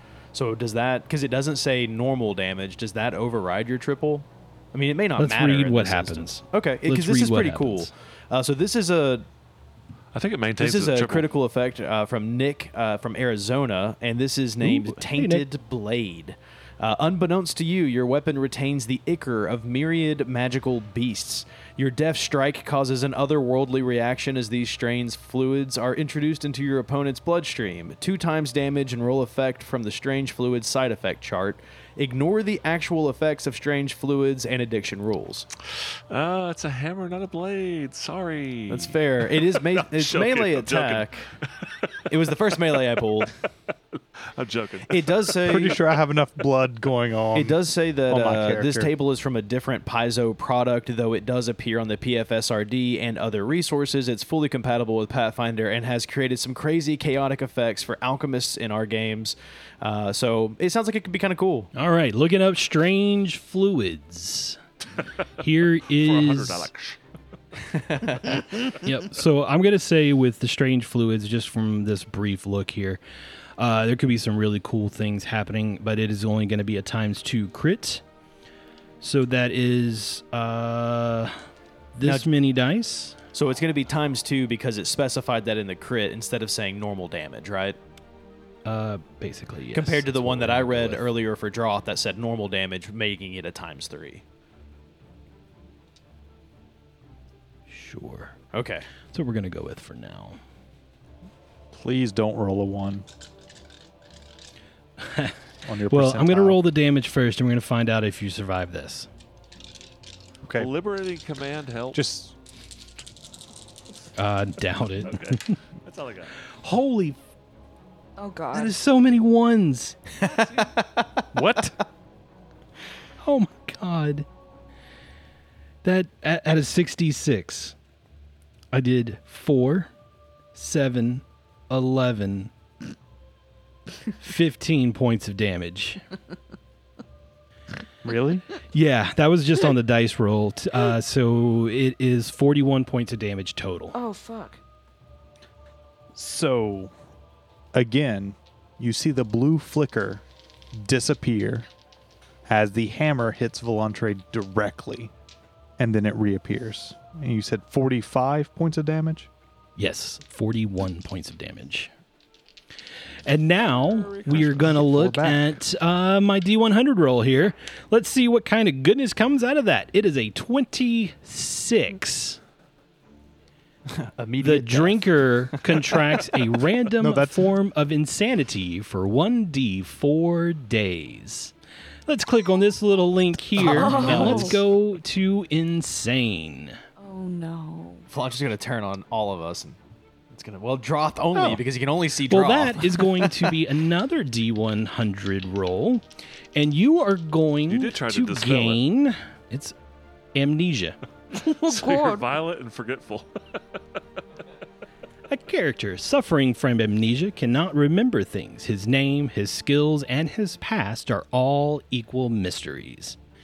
So does that? Because it doesn't say normal damage. Does that override your triple? I mean, it may not Let's matter. read in what this happens. instance. Okay, Let's because this read is what pretty cool. happens. Uh, so this is a I think it maintains this is the a triple. critical effect uh, from Nick uh, from Arizona, and this is named Ooh, hey, Tainted Blade. Uh, unbeknownst to you, your weapon retains the ichor of myriad magical beasts. Your death strike causes an otherworldly reaction as these strange fluids are introduced into your opponent's bloodstream. Two times damage and roll effect from the strange fluids side effect chart. Ignore the actual effects of strange fluids and addiction rules. Ah, it's a hammer, not a blade. Sorry. That's fair. It is ma- it's joking, melee I'm joking. attack. it was the first melee I pulled. I'm joking. It does say Pretty sure I have enough blood going on. It does say that on my uh, this character. table is from a different Paizo product, though it does appear on the PFSRD and other resources. It's fully compatible with Pathfinder and has created some crazy chaotic effects for alchemists in our games. Uh, so it sounds like it could be kind of cool. All right, looking up strange fluids. Here For a is hundred dollars. yep. So I'm gonna say with the strange fluids, just from this brief look here, uh, there could be some really cool things happening, but it is only gonna be a times two crit. So that is uh, this many dice. So it's going to be times two because it specified that in the crit instead of saying normal damage, right? Uh, basically, yes. Compared to the That's one what that we're I gonna go read with. earlier for Droth that said normal damage, making it a times three. Sure. Okay. That's what we're gonna go with for now. Please don't roll a one. on your Well, I'm gonna percentile. roll the damage first, and we're gonna find out if you survive this. Okay. Liberating command help. Just Uh, doubt it. okay. That's all I got. Holy, Oh God. that is so many ones. what? Oh my god. That at, at a 66, I did 4, 7, 11, 15 points of damage. really? Yeah, that was just on the dice roll. T- Uh, so it is 41 points of damage total. oh fuck. So, again, you see the blue flicker disappear as the hammer hits Volantre directly, and then it reappears. And you said 45 points of damage? Yes, 41 points of damage. And now we are going to look back. at uh, my D100 roll here. Let's see what kind of goodness comes out of that. It is a 26. The Immediate death. drinker contracts a random No, that's- form of insanity for 1d4 days. Let's click on this little link here and Oh. let's go to insane. Oh no. Flunch is going to turn on all of us. And it's going to, well, Droth only because you can only see Oh. Well, Droth. that is going to be another D100 roll, and you are going You did try to to, dispel it. gain it's amnesia, so you're God. violent and forgetful. a character suffering from amnesia cannot remember things. His name, his skills, and his past are all equal mysteries.